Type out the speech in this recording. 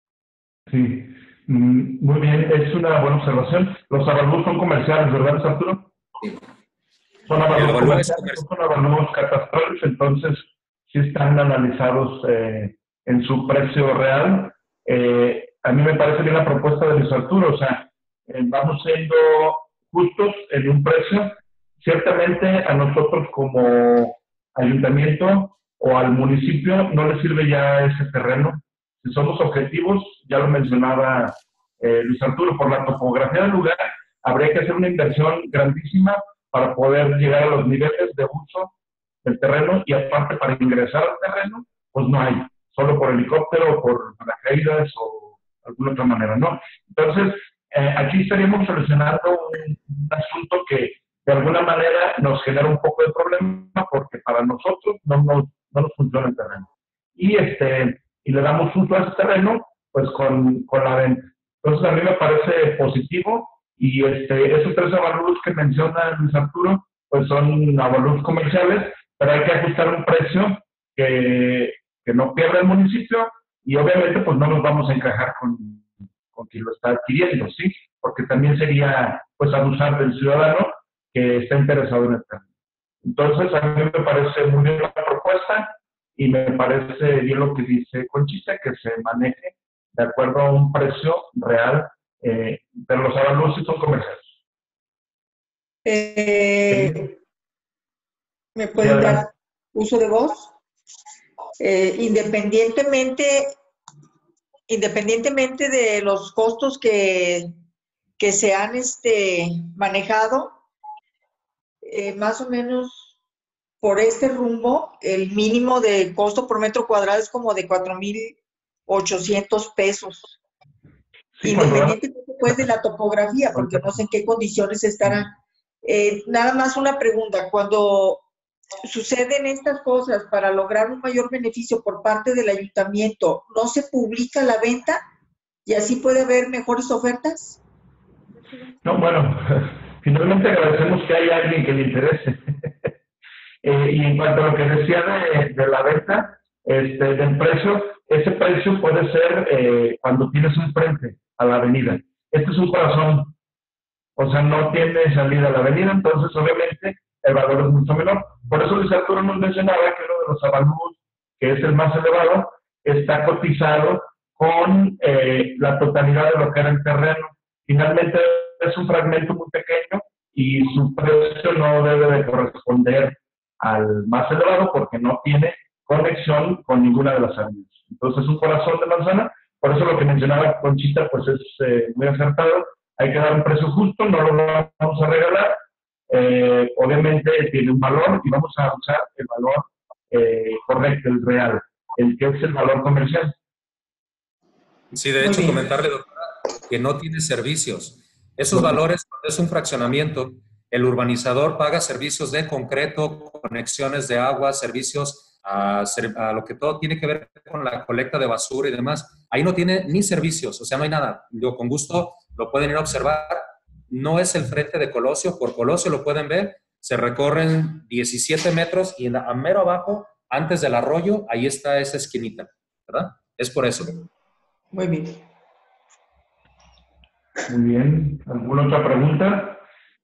Sí, mm, muy bien, es una buena observación. Los avalúos son comerciales, ¿verdad, Arturo? Sí. Son avalúos comerciales, son avalúos catastrales, entonces sí están analizados eh, en su precio real. Eh, a mí me parece bien la propuesta de Luis Arturo, o sea, eh, vamos siendo justos en un precio Ciertamente a nosotros como ayuntamiento o al municipio no le sirve ya ese terreno. Si somos objetivos, ya lo mencionaba eh, Luis Arturo, por la topografía del lugar, habría que hacer una inversión grandísima para poder llegar a los niveles de uso del terreno y aparte para ingresar al terreno, pues no hay, solo por helicóptero o por paracaídas o alguna otra manera, ¿no? Entonces, eh, aquí estaríamos solucionando un, un asunto que de alguna manera nos genera un poco de problema porque para nosotros no nos, no nos funciona el terreno. Y, este, y le damos uso a ese terreno pues con, con la venta. Entonces a mí me parece positivo y este, esos tres avalúos que menciona Luis Arturo pues son avalúos comerciales, pero hay que ajustar un precio que, que no pierda el municipio y obviamente pues no nos vamos a encajar con, con quien lo está adquiriendo, ¿sí? Porque también sería pues abusar del ciudadano que está interesado en el tema. Entonces, a mí me parece muy bien la propuesta y me parece bien lo que dice Conchita, que se maneje de acuerdo a un precio real, eh, pero los son comerciales. Eh, ¿Me pueden dar uso de voz? Eh, independientemente, independientemente de los costos que, que se han este, manejado, eh, más o menos por este rumbo, el mínimo de costo por metro cuadrado es como de 4.800 pesos. Independientemente pues, de la topografía, porque no sé en qué condiciones estará. Eh, nada más una pregunta, cuando suceden estas cosas para lograr un mayor beneficio por parte del ayuntamiento, ¿no se publica la venta y así puede haber mejores ofertas? No, bueno, finalmente agradecemos que haya alguien que le interese. Eh, y en cuanto a lo que decía de, la venta, este, del precio, ese precio puede ser eh, cuando tienes un frente a la avenida. Este es un corazón, o sea, no tiene salida a la avenida, entonces obviamente el valor es mucho menor. Por eso Luis Arturo nos mencionaba que uno de los avalúos, que es el más elevado, está cotizado con eh, la totalidad de lo que era el terreno. Finalmente es un fragmento muy pequeño y su precio no debe de corresponder al más elevado porque no tiene conexión con ninguna de las avenidas. Entonces, es un corazón de manzana, por eso lo que mencionaba Conchita, pues es eh, muy acertado. Hay que dar un precio justo, no lo vamos a regalar. Eh, obviamente tiene un valor y vamos a usar el valor eh, correcto, el real, el que es el valor comercial. Sí, de hecho, comentarle, doctora, que no tiene servicios. Esos valores, es un fraccionamiento, el urbanizador paga servicios de concreto, conexiones de agua, servicios a, lo que todo tiene que ver con la colecta de basura y demás. Ahí no tiene ni servicios, o sea, no hay nada. Yo con gusto lo pueden ir a observar. No es el frente de Colosio, por Colosio lo pueden ver. Se recorren 17 metros y a mero abajo, antes del arroyo, ahí está esa esquinita, ¿verdad? Es por eso. Muy bien. Muy bien. ¿Alguna otra pregunta?